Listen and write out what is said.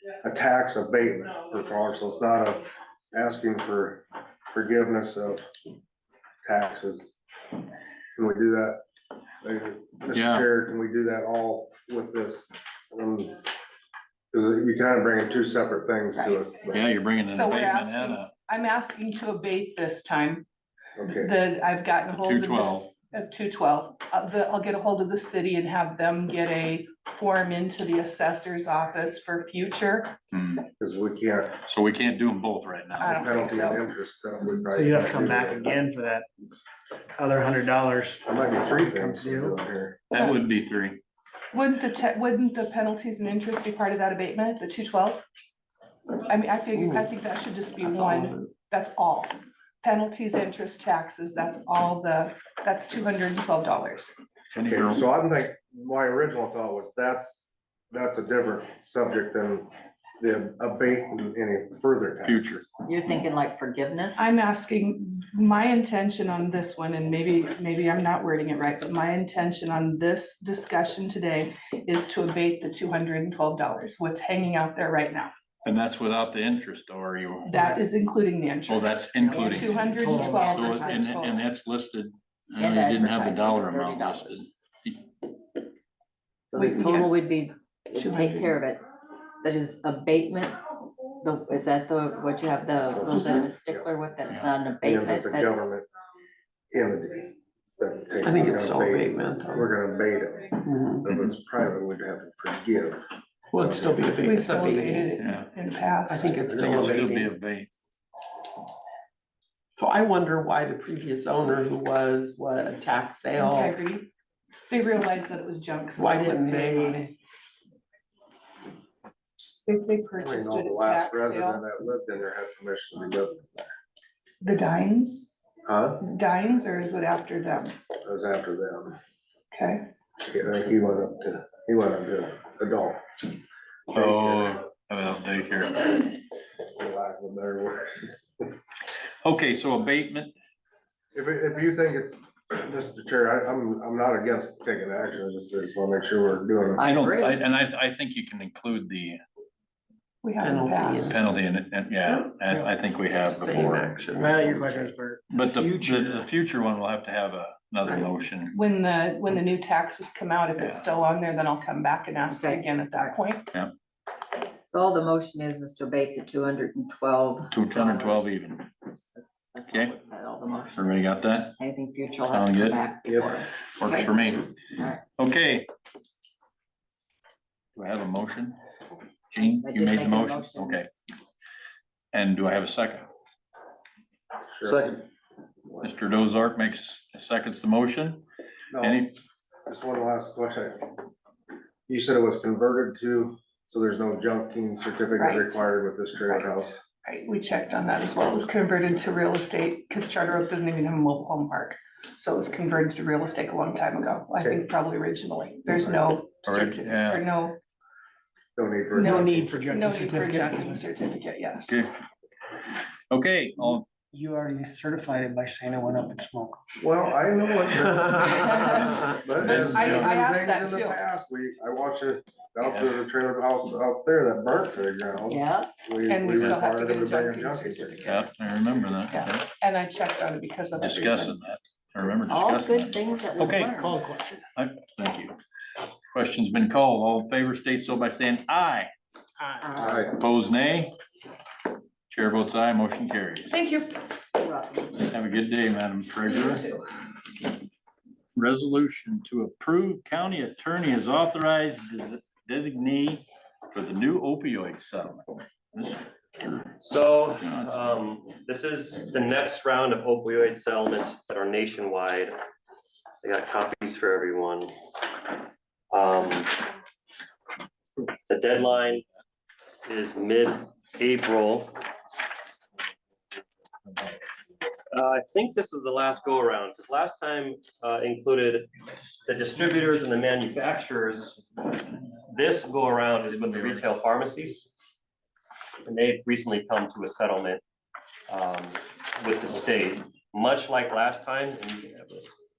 a tax abatement for Clark, so it's not a asking for forgiveness of taxes. Can we do that? Uh, Mr. Yeah. Chair, can we do that all with this? Um, Cause you kind of bringing two separate things to us. but- Yeah, you're bringing an So we're abatement and asking- a, I'm asking to abate this time, Okay, the, I've gotten hold of this, 212. of two twelve. Uh, the, I'll get a hold of the city and have them get a form into the assessor's office for future. Hmm, cause we can't, so we can't do them both right I now. don't think penalty so. and interest stuff. we So probably you have to can't come do back that. again for that other hundred dollars. There might be three Comes things to we're you. doing here. That would be three. Wouldn't the, te- wouldn't the penalties and interest be part of that abatement, the two twelve? I mean, I think, I think that should just be one, that's all. Penalties, interest, taxes, that's all the, that's two hundred and twelve dollars. Any girl- Okay, so I'm like, my original thought was that's, that's a different subject than the abating any further. tax. Future. You're thinking like forgiveness? I'm asking, my intention on this one, and maybe, maybe I'm not wording it right, but my intention on this discussion today is to abate the two hundred and twelve dollars, what's hanging out there right now. And that's without the interest or you, That is including the oh, that's interest. including. Two So hundred and twelve is it- the And, and total. that's listed, I And didn't have the advertising, dollar amount $30. listed. So the We- yeah. total would be, Two would take care of it, but is abatement, the, is that the, what you have the, So those just that I'm a- a stickler with, that's Yeah. not an Because abatement, it's a that's. government entity. that takes- I think it's still we're gonna abate- abatement. We're gonna abate it. Mhm. If it's private, we'd have to forgive. Well, it'd still be abatement. We've It's still abatement. abated it Yeah. in the I past. think it's still It'll still be abatement. abate. So I wonder why the previous owner who was, what, a tax sale, Integrity. They realized that it was junk. so why wouldn't didn't pay them on it. they? They, they I mean, purchased all it the at last tax resident sale. that lived in there had permission to live. The Dines, Huh? Dines or is it after them? It was after them. Okay, Yeah, I think he went up to, he went up to adult. Oh, have an update here. For lack of a better word. Okay, so abatement, If, it- if you think it's, Mr. Chair, I, I'm, I'm not against taking action, I just, just wanna make sure we're doing it. I don't, Agree. I- and I, I think you can include the we have in the Penalty. past. penalty and, and, yeah, I, I think we have Same before. action. Well, your question is for But the, Future. the, the future one, we'll have to have a- another Right. motion. When the, when the new taxes come out, if it's Yeah. still on there, then I'll come back and ask Okay. again at that point. So all the motion is, is to abate the two hundred and twelve. Two hundred and twelve even. Okay. All the motion, Everybody got that? anything future will have Sound to good? come back before. Works Okay. for me. Alright. Okay. Do I have a motion? Jean, I you did made make the a motion, motion. okay. And do I have a second? Sure. Mr. Dozark makes, seconds the motion. No, Any, Just one last question. You said it was converted to, so there's no junking certificate Right. required with this trailer house? Right, we checked on that as well. It was converted to real estate because Charter Oak doesn't even have a mobile home park. So it was converted to real estate a long time ago, I think probably originally. There's no Alright, certi- yeah. or no, No need for. a no junking. need for no junking need for a judge's certificate. certificate, yes. okay. Okay, all, You already certified it by saying I went up and smoked. Well, I know what. But as- I- I as asked things that in the too. past, We, I watched it out to the trailer house out there that burnt to the ground. Yeah, And we still have to required get a them bring junking yeah, certificate. I remember that, And I checked on it because of that reason. discussing that, I remember all discussing good that. things that we Okay, learned. Call the question. Thank you. Question's been called, all in favor state so by saying aye, Uh, Alright, opposed nay. Chair votes aye, motion carries. Thank you. you're welcome. Have a good day, Madam You Treasurer. too. Resolution to approve county attorney as authorized des- designee for the new opioid settlement. This- So, Gotcha. um, this is the next round of opioid settlements that are nationwide. I got copies for everyone. Um, the deadline is mid-April. Uh, I think this is the last go-around, because last time, uh, included the distributors and the manufacturers. This go-around is with the retail pharmacies and they've recently come to a settlement um, with the state, much like last time, and you can have this.